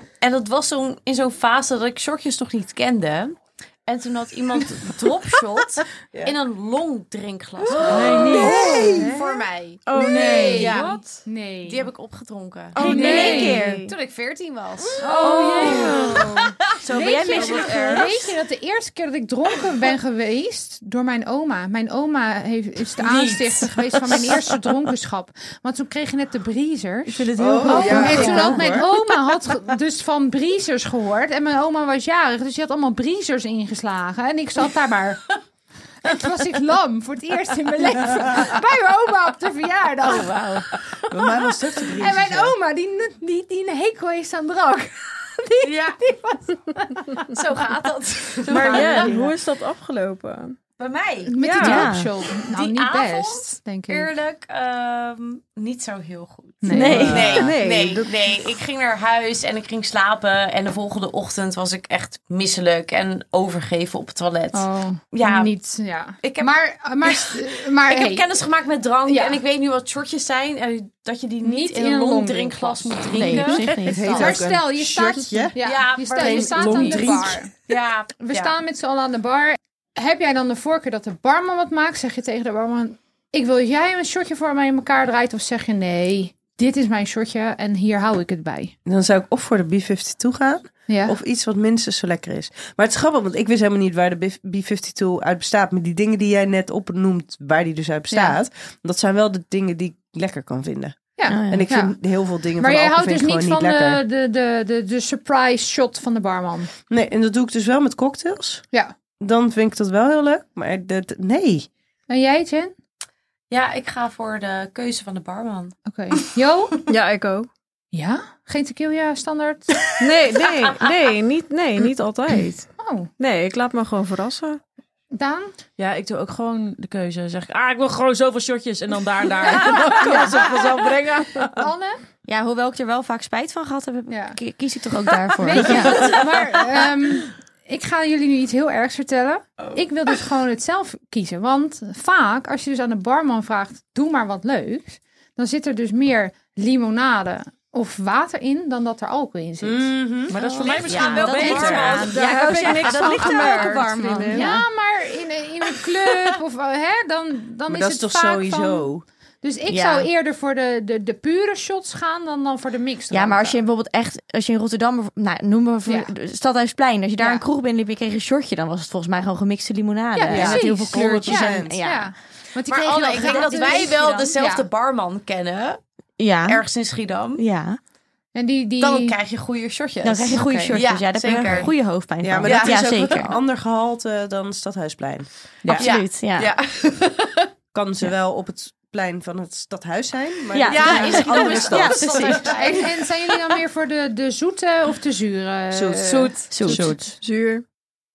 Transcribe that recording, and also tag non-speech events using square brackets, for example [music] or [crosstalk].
en dat was zo'n in zo'n fase dat ik shortjes nog niet kende. En toen had [laughs] iemand dropshot in een longdrinkglas gedaan. Nee, niet. voor mij. Oh nee. Ja. Nee. Die heb ik opgedronken. Oh nee. Toen ik 14 was. Zo ben Weet, jij je, misselijk weet je dat de eerste keer dat ik dronken ben geweest door mijn oma. Mijn oma heeft, is de aanstichter geweest van mijn eerste dronkenschap. Want toen kreeg je net de briezers. Ik vind het heel Oh, goed. ja. en toen ja, had mijn oma had ge- dus van briezers gehoord. En mijn oma was jarig, dus die had allemaal briezers ingeslagen. En ik zat daar maar. En toen was ik lam voor het eerst in mijn leven. Bij mijn oma op de verjaardag. Bij mij was het ook de En mijn crisis, hè. oma, die, die, die een hekel heeft aan drank. Die, die was Zo gaat dat. Maar Jen, hoe is dat afgelopen? Bij mij. Met die Ja. dropshop. Nou, Die niet avond, best, denk ik. Eerlijk, ehm, niet zo heel goed. Nee. Nee, nee, Nee, nee, Ik ging naar huis en ik ging slapen. En de volgende ochtend was ik echt misselijk en overgeven op het toilet. Oh, Ja. niet, ja. Ik heb- maar, maar, eh, maar Ik hey, heb kennis gemaakt met drank Ja. en ik weet nu wat shortjes zijn. En dat je die niet, Niet in in een een longdrinkglas moet longdrinkglas. drinken. niet. heet maar ook een stel, je staat, ja, shirtje. Ja, je maar staat, je geen staat aan de longdrink. bar. [laughs] Ja, We ja. staan met z'n allen aan de bar. Heb jij dan de voorkeur dat de barman wat maakt? Zeg je tegen de barman, ik wil dat jij een shotje voor mij in elkaar draait. Of zeg je, nee, dit is mijn shotje en hier hou ik het bij. Dan zou ik of voor de B52 gaan. Ja. Of iets wat minstens zo lekker is. Maar het is grappig, want ik wist helemaal niet waar de B52 uit bestaat. Maar die dingen die jij net opnoemt, waar die dus uit bestaat. Dat zijn wel de dingen die ik lekker kan vinden. Oh, ja. En ik Ja. vind heel veel dingen Maar van jij alcohol houdt dus vind ik niet gewoon van niet de, lekker. de, de, de, de surprise shot van de barman. Nee, en dat doe ik dus wel met cocktails. Ja. Dan vind ik dat wel heel leuk. Maar dat, nee. En jij, Jen? ja, ik ga voor de keuze van de barman. Oké. Jo? Ja, ik ook. Ja? Geen tequila standaard? [laughs] Nee, nee, nee, niet, nee, niet altijd. Oh, Nee, ik laat me gewoon verrassen. Daan? Ja, ik doe ook gewoon de keuze. Dan Zeg ik, ah, ik wil gewoon zoveel shotjes en dan daar [laughs] en daar. Dan kan ze het vanzelf brengen. Anne? Ja, hoewel ik er wel vaak spijt van gehad heb, heb ik- Ja. ki- kies ik toch ook [laughs] daarvoor. Weet je Ja. wat? Maar ehm, ik ga jullie nu iets heel ergs vertellen. Ik wil dus gewoon het zelf kiezen. Want vaak, als je dus aan de barman vraagt, doe maar wat leuks. Dan zit er dus meer limonade of water in dan dat er alcohol in zit. Maar dat is voor mij misschien Ja, wel dat ligt beter. eraan. Daar Ja, ik heb wou ik zeggen, niks dat van ligt er ook een gemerkt, barman. vriendin. Ja. Ja, maar in, een- in een club of eh, hè, dan, dan Maar is dat het is toch vaak sowieso. van- Dus ik Ja. zou eerder voor de, de, de pure shots gaan dan, dan voor de mix. Ja, maar als je bijvoorbeeld echt, als je in Rotterdam, bijvo- nou, noem maar voor- Ja. de Stadhuisplein, als je daar Ja. een kroeg binnenliep en je kreeg een shortje, dan was het volgens mij gewoon gemixte limonade. Ja, met heel veel precies. kleurtjes. Ja, en, ja. Ja. Want die kreeg Maar je Anne, wel ik denk dat gratis. wij wel dezelfde Ja. barman kennen. Ja. Ergens in Schiedam. En die, die... Dan krijg je goede shortjes. dan krijg je goede Oké. shortjes. Ja, Ja, daar heb je zeker. een goede hoofdpijn Ja, van. maar Ja. dat is ook wat een zeker. ander gehalte dan Stadhuisplein. Absoluut, ja. Ja. Kan ze wel op het plein van het Stadhuis zijn. Maar Ja. dat Ja, een in Schiedam andere is stad. Ja, precies. [laughs] En, en zijn jullie dan meer voor de, de zoete of de zure? Zoet. Zoet. Zoet. Zuur.